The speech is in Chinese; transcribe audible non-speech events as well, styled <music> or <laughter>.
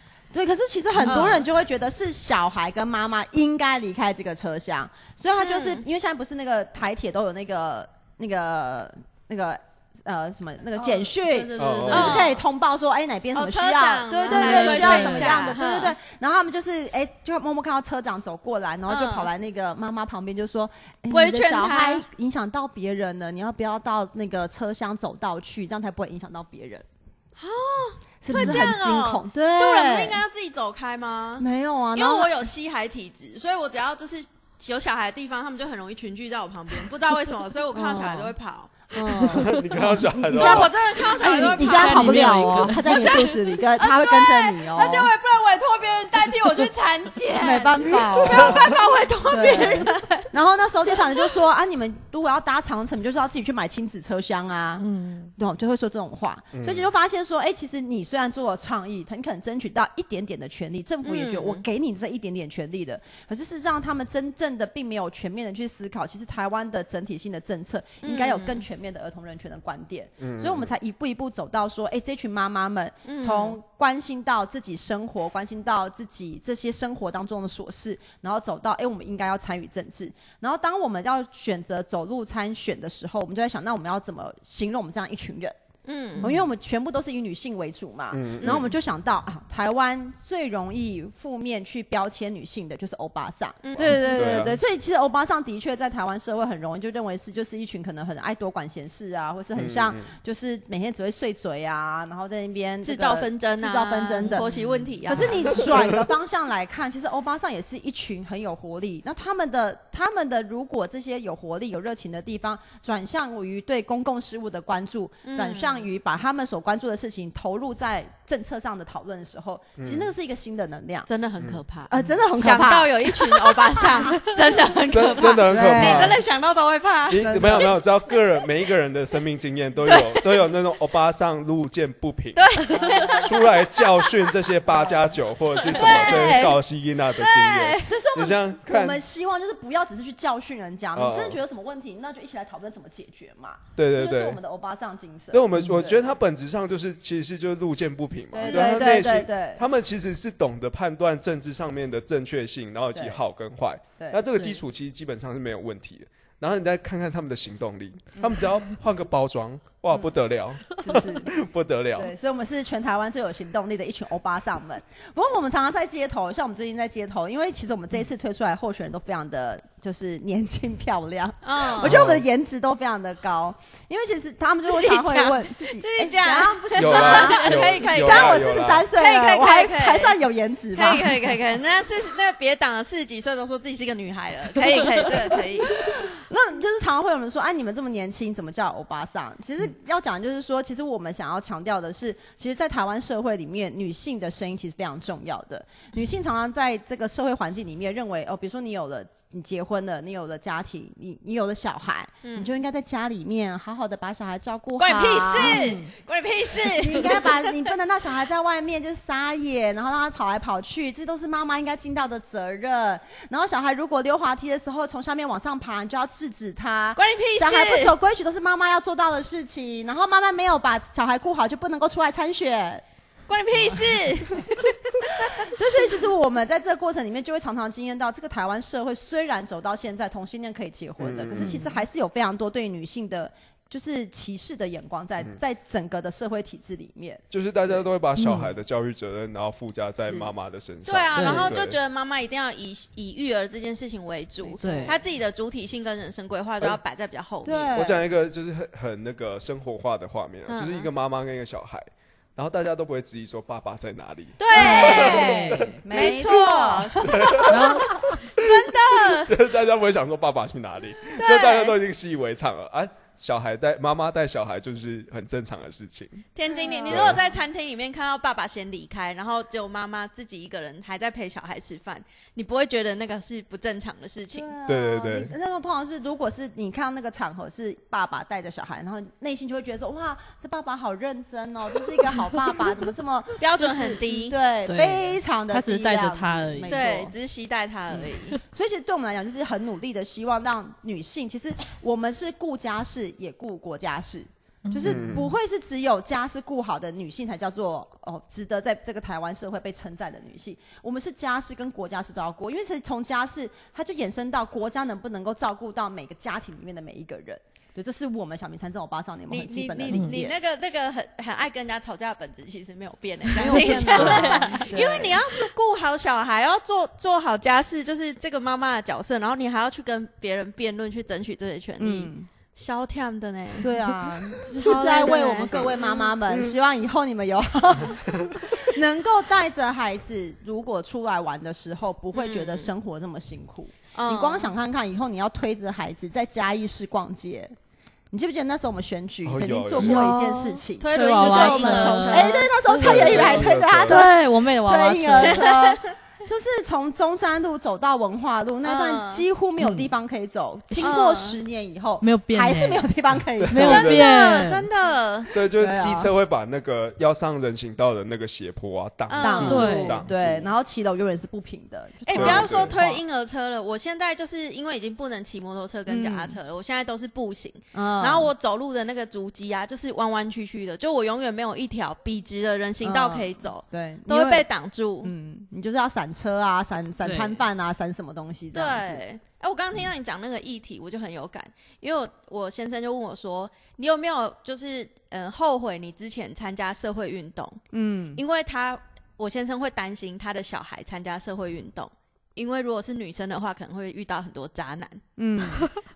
对，可是其实很多人嗯就会觉得是小孩跟妈妈应该离开这个车厢，所以他就是、嗯因为现在不是那个台铁都有那个那个那个呃什么那个简讯。对对对对就是对哦可以通报说，哎、哪边什么需哦车要，长对然后对就对，会需要看什么一样的，下对对嗯对。然后他们就是，哎、就默默看到车长走过来，然后就嗯跑来那个妈妈旁边，就说，哎规你的劝小他孩影响到别人了，你要不要到那个车厢走道去，这样才不会影响到别人。哦，是不是会很这样哦惊恐？对，路人不是应该要自己走开吗？没有啊，因然为后我有吸海体质，所以我只要就是有小孩的地方，他们就很容易群聚在我旁边，不知道为什么，所以我看到小孩都会跑。 <laughs> 嗯， <laughs> 你看到小孩你的现在话，我真的看到小孩都哎会你你现跑在。跑不了我哦，现他在你的肚子里跟，他会跟着你哦，那就会不然委托别人代替我去产 <laughs> 检，没办法哦。办法委托别人。对， <laughs> 然后那时候店长就说啊，你们如果要搭长城，你就是要自己去买亲子车厢啊，嗯，对，就会说这种话，所以你就发现说，哎、其实你虽然做了倡议，你可能争取到一点点的权利，政府也觉得嗯我给你这一点点权利的，可是事实上他们真正的并没有全面的去思考，其实台湾的整体性的政策应该有更全面的儿童人权的观点，所以我们才一步一步走到说，哎、这群妈妈们从关心到自己生活，关心到自己这些生活当中的琐事，然后走到哎、我们应该要参与政治。然后当我们要选择走路参选的时候，我们就在想，那我们要怎么形容我们这样一群人？嗯，哦因为我们全部都是以女性为主嘛，嗯然后我们就想到啊，台湾最容易负面去标签女性的就是欧巴桑，嗯对对对对啊对对，所以其实欧巴桑的确在台湾社会很容易就认为是就是一群可能很爱多管闲事啊，或嗯是很像就是每天只会碎嘴啊，然后在那边制这个造纷争啊，制造纷争的婆媳问题啊。可是 <laughs> 你转个方向来看，其实欧巴桑也是一群很有活力。那他们的他们的如果这些有活力、有热情的地方，转向于对公共事务的关注，转向于把他们所关注的事情投入在政策上的讨论的时候，其实那嗯个是一个新的能量。真嗯的很可怕，呃，真的很可想怕到。有一群欧巴 <laughs> 桑，真的很可嗯真怕真。的很可对怕。真的想到都会怕，你没有没有，只要个人每一个人的生命经验都有都有那种欧巴上路见不平，出来教训这些八加九或者是什么对对高希伊娜的经验。就是我你们这样我看，们希望就是不要只是去教训人家，我们哦真的觉得有什么问题，那就一起来讨论怎么解决嘛。对对这就是我对们，的欧巴桑精神。对我们我对觉得他本质上就是其实是就是路见不平嘛，对就是他对内对对心对他们其实是懂得判断政治上面的正确性，然后以及对好跟坏。对那这个基础其实基本上是没有问题的。然后你再看看他们的行动力，他们只要换个包装，哇，不得了，是不是？ <laughs> 不得了。对，所以我们是全台湾最有行动力的一群欧巴桑们。不过我们常常在街头，像我们最近在街头，因为其实我们这一次推出来的候选人都非常的就是年轻漂亮，嗯我觉得我们的颜值都非常的高。因为其实他们就会常会问自己自己哎讲怎样不行有吗？啊啦，有可以可以有啦虽然我有啊四十啦三岁可以可了，以我还可以可以还算有颜值可吧以。可以可以 <laughs> 可以，那四十那别挡了，四十几岁都说自己是个女孩了，可以 <laughs> 可以，这个可以，那就是常常会有人说，哎、你们这么年轻，怎么叫欧巴桑？其嗯实要讲就是说，其实我们想要强调的是，其实，在台湾社会里面，女性的声音其实非常重要的。女性常常在这个社会环境里面认为，哦，比如说你有了，你结婚了，你有了家庭，你你有了小孩，你就应该在家里面好好的把小孩照顾好。嗯关你屁！事，关你屁 <laughs> 你事，应该把你不能让小孩在外面就是撒野，然后让他跑来跑去，这都是妈妈应该尽到的责任。然后小孩如果溜滑梯的时候从下面往上爬，你就要制止他。关你屁小孩不事，守规矩都是妈妈要做到的事情，然后妈妈没有把小孩顾好，就不能够出来参选。关你屁事，对，所以其实我们在这个过程里面，就会常常惊艳到，这个台湾社会虽然走到现在同性恋可以结婚了，可是其实还是有非常多对女性的。就是歧视的眼光在在整个的社会体制里面，就是大家都会把小孩的教育责任，然后附加在妈妈的身上。对啊，对然后就觉得得妈妈一定要以以育儿这件事情为主，对她自己的主体性跟人生规划都要摆在比较后面，我讲一个就是很很那个生活化的画面啊，嗯就是一个妈妈跟一个小孩，然后大家都不会质疑说爸爸在哪里。对，没没错，然后就是 <laughs> 大家不会想说爸爸去哪里，就大家都已经习以为常了。啊，小孩带妈妈带小孩就是很正常的事情。天经地。对啊你如果在餐厅里面看到爸爸先离开，然后只有妈妈自己一个人还在陪小孩吃饭，你不会觉得那个是不正常的事情。对对对对啊你那种通常是，如果是你看到那个场合是爸爸带着小孩，然后内心就会觉得说，哇，这爸爸好认真哦，这是一个好爸爸，怎么这么标准很低，对，对非常的他只是低带着量他而已没对，错只是期待他而已。所以其实对我们来讲，就是很努力的希望让女性，其实我们是顾家事也顾国家事。就是不会是只有家是顾好的女性才叫做哦，值得在这个台湾社会被称赞的女性。我们是家事跟国家事都要过，因为是从家事，它就衍生到国家能不能够照顾到每个家庭里面的每一个人。对，这是我们小明参政欧巴少年们你很基你本的你理你念。那个那个很很爱跟人家吵架的本质其实没有变 <laughs> 的、没欸，有等一 <laughs> 变下，的啊因为你要照顾好小孩，要做做好家事，就是这个妈妈的角色，然后你还要去跟别人辩论，去争取这些权利，嗯，消跳的呢。对 <laughs> 啊，只是超累的嗯在为我们各位妈妈们，希望以后你 <laughs> 们有 <laughs> 能够带着孩子，如果出来玩的时候，不会觉得生活那么辛苦。嗯你光想看看，以后你要推着孩子在嘉义市逛街，你记不记得那时候我们选举哦曾经有做有过有一件事情？推轮椅就是我们娃娃车的哎，对，那时候蔡元宇还推着他的对我妹的娃娃推车婴，儿车。就是从中山路走到文化路那段嗯几乎没有地方可以走，经过十年以后没有变还是欸没有地方可以走。没有真的变真的，对，就是对啊机车会把那个要上人行道的那个斜坡啊挡挡住，对挡住。嗯对，然后骑楼永远是不平的。嗯哎、对不要说对推婴儿车啊了，我现在就是因为已经不能骑摩托车跟脚踏车了，我现在都是步行。嗯然后我走路的那个足迹啊，就是弯弯曲曲的，就我永远没有一条笔直的人行道嗯可以走，对都会被挡住。嗯，你就是要闪车啊，闪闪对摊贩啊，闪什么东西这对，样子。哎、我刚刚听到你讲那个议题，我就很有感，因为我我先生就问我说，你有没有就是嗯、呃后悔你之前参加社会运动？嗯，因为他我先生会担心他的小孩参加社会运动，因为如果是女生的话，可能会遇到很多渣男。嗯，